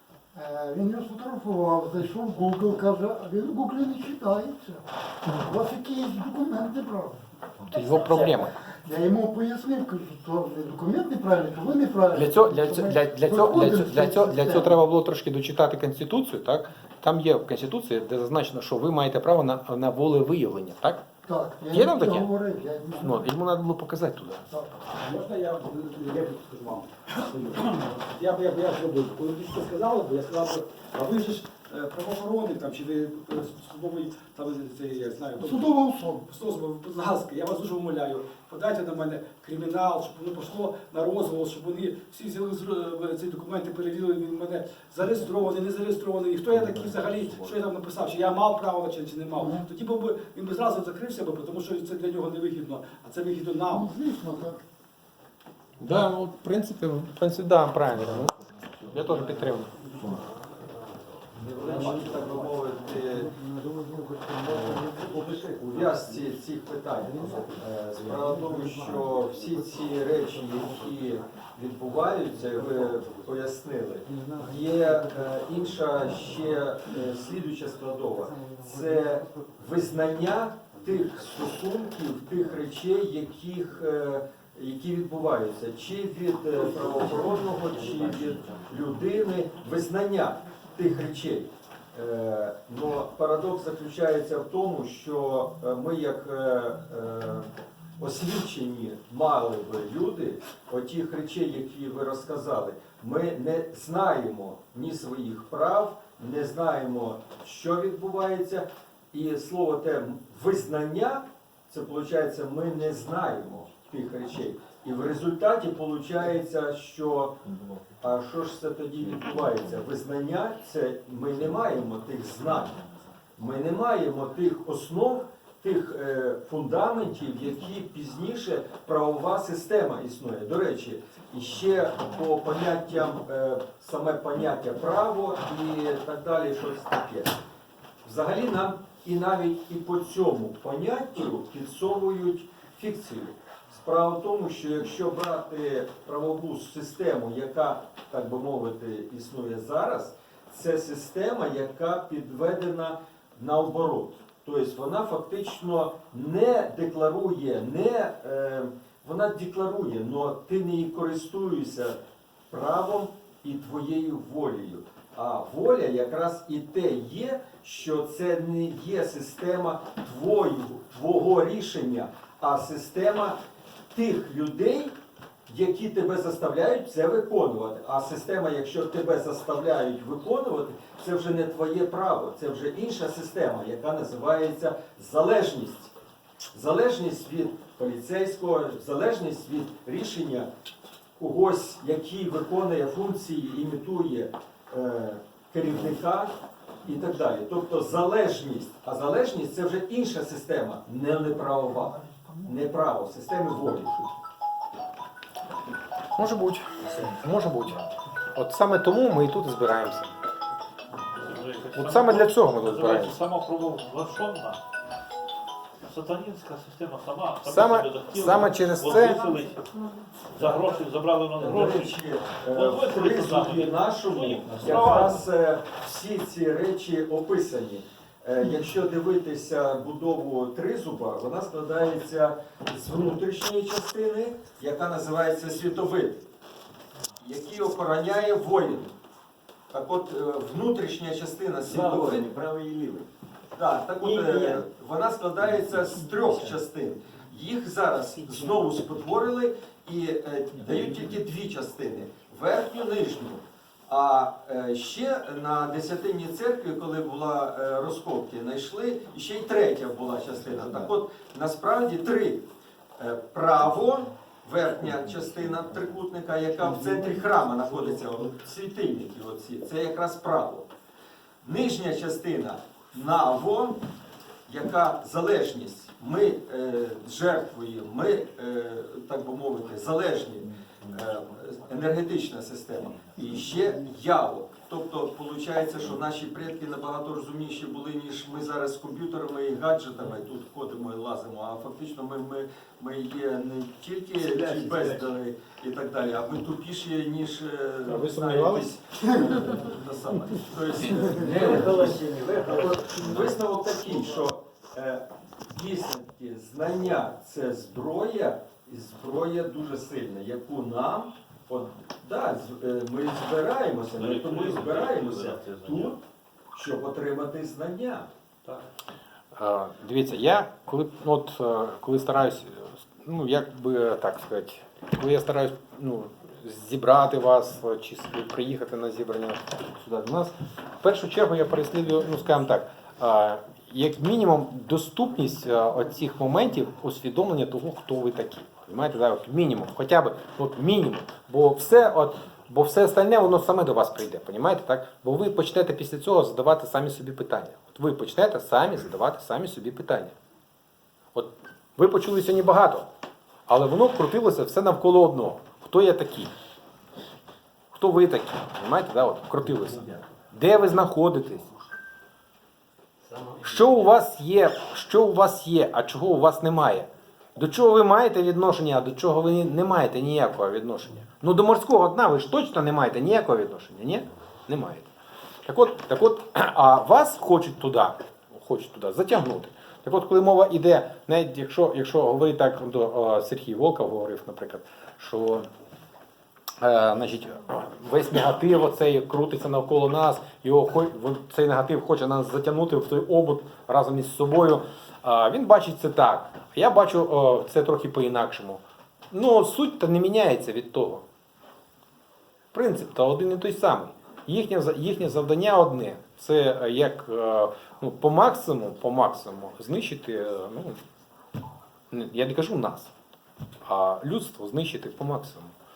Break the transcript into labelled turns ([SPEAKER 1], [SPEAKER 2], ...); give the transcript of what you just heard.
[SPEAKER 1] Е, Він його сфотографував, зайшов в Google, каже, а він в Google не читається. У вас якісь документи правда.
[SPEAKER 2] Це його проблема.
[SPEAKER 1] Я йому пояснив, кажу, то документ неправильний, то ви неправильно.
[SPEAKER 2] Для цього, для, цього, для, для, цього, для, цього, для, цього, для цього треба було трошки дочитати Конституцію, так? Там є в Конституції, де зазначено, що ви маєте право на, на волевиявлення, так?
[SPEAKER 1] Так, я
[SPEAKER 2] Є там таке?
[SPEAKER 1] говорив, я йому
[SPEAKER 2] Ну, йому треба було показати туди.
[SPEAKER 1] Так.
[SPEAKER 3] Можна я репліку скажу вам? Я б я, б- я зробив. Коли ви що сказали, бо я сказав, би, а ви ж правоохоронник там, чи ви е, судовий, там, це, я знаю, хто-
[SPEAKER 1] Судова особа.
[SPEAKER 3] Будь ласка, я вас дуже умоляю, подайте на мене кримінал, щоб воно пішло на розголос, щоб вони всі взяли з- е, ці документи, перевірили, він мене зареєстрований, не зареєстрований. І хто я такий взагалі, що я там написав, чи я мав право чи, чи не мав. Тоді б він би зразу закрився, б, тому що це для нього не вигідно, а це вигідно нам.
[SPEAKER 1] Ну, звісно, так.
[SPEAKER 2] Да, ну, в принципі, в принципі, да, правильно. Я теж підтримую.
[SPEAKER 4] Невеличкі, так би мовити, у в'язці цих питань. Е, Справа в тому, що всі ці речі, які відбуваються, ви пояснили, є е, інша ще е, слідуюча складова. Це визнання тих стосунків, тих речей, яких, е, які відбуваються, чи від е, правоохоронного, чи від людини, визнання тих речей. Е, Но парадокс заключається в тому, що е, ми, як е, освічені мали би люди, отіх речей, які ви розказали, ми не знаємо ні своїх прав, не знаємо, що відбувається. І слово те визнання, це виходить, ми не знаємо тих речей. І в результаті виходить, що а що ж це тоді відбувається? Визнання це ми не маємо тих знань, ми не маємо тих основ, тих е, фундаментів, які пізніше правова система існує. До речі, ще по поняттям е, саме поняття право і так далі, щось таке. Взагалі нам і навіть і по цьому поняттю підсовують фікцію. Справа в тому, що якщо брати правову систему, яка, так би мовити, існує зараз, це система, яка підведена наоборот. Тобто вона фактично не декларує, не, е, вона декларує, але ти не користуєшся правом і твоєю волею. А воля якраз і те є, що це не є система твою, твого рішення, а система тих людей, які тебе заставляють це виконувати. А система, якщо тебе заставляють виконувати, це вже не твоє право, це вже інша система, яка називається залежність. Залежність від поліцейського, залежність від рішення когось, який виконує функції, імітує е, керівника і так далі. Тобто залежність, а залежність це вже інша система, не неправова, не право, системи волі.
[SPEAKER 2] Може бути. Може бути. От саме тому ми і тут і збираємося. От саме для цього ми тут збираємося.
[SPEAKER 5] самопровозглашена сатанінська система сама. сама
[SPEAKER 2] Саме- саме через це-
[SPEAKER 5] За гроші забрали
[SPEAKER 4] До
[SPEAKER 5] гроші.
[SPEAKER 4] речі, е, в призові нашому якраз е, всі ці речі описані. Е, Якщо дивитися будову тризуба, вона складається з внутрішньої частини, яка називається світовид, який охороняє воїн. Так от е, внутрішня частина світовид
[SPEAKER 6] правий і лівий.
[SPEAKER 4] так, так от е, вона складається з трьох частин. Їх зараз знову спотворили і дають тільки дві частини верхню, нижню. А е, ще на десятинній церкві, коли була е, розкопки, знайшли ще й третя була частина. Так от насправді три. Е, Право, верхня частина трикутника, яка в центрі храму знаходиться, світильники оці, це якраз право. Нижня частина наво, яка залежність. Ми е, жертвуємо, ми, е, так би мовити, залежні. Е, енергетична система. І ще яво. Тобто, виходить, що наші предки набагато розумніші були, ніж ми зараз з комп'ютерами і гаджетами тут ходимо і лазимо. А фактично ми, ми, ми є не тільки бездари і так далі, а ми тупіші, ніж
[SPEAKER 2] А ви сумнівались?
[SPEAKER 4] Висновок такий, що е, дійсно знання це зброя, і зброя дуже сильна, яку нам, от, да, е, ми збираємося, ми тому і збираємося тут, щоб отримати знання.
[SPEAKER 5] Так.
[SPEAKER 2] Е, Дивіться, я коли ну, от е, коли стараюсь, е, ну як би так сказати, коли я стараюсь ну, зібрати вас е, чи с- приїхати на зібрання сюди до нас, в першу чергу я переслідую, ну скажімо так, е, як мінімум доступність е, оцих моментів усвідомлення того, хто ви такі. Понимаєте, да? от мінімум, хоча б от мінімум. Бо все, от, бо все остальне воно саме до вас прийде, понімаєте, так? Бо ви почнете після цього задавати самі собі питання. От ви почнете самі задавати самі собі питання. От ви почули сьогодні багато, але воно крутилося все навколо одного. Хто я такий? Хто ви такі? Понимаєте, да? От, крутилося. Де ви знаходитесь? Що у вас є, що у вас є, а чого у вас немає? До чого ви маєте відношення, а до чого ви не маєте ніякого відношення? Ну до морського дна ви ж точно не маєте ніякого відношення, ні? Не маєте. Так от, так от, а вас хочуть туди, хочуть туди затягнути. Так от, коли мова йде, навіть якщо, якщо говорити так, Сергій Волков говорив, наприклад, що Е, значить, весь негатив оцей крутиться навколо нас, його цей негатив хоче нас затягнути в той обут разом із собою. Він бачить це так. Я бачу це трохи по-інакшому. Ну, суть то не міняється від того. Принцип то один і той самий. Їхнє, їхнє завдання одне. Це е, як е, ну, по максимуму, по максимуму знищити, е, ну, я не кажу нас, а людство знищити по максимуму.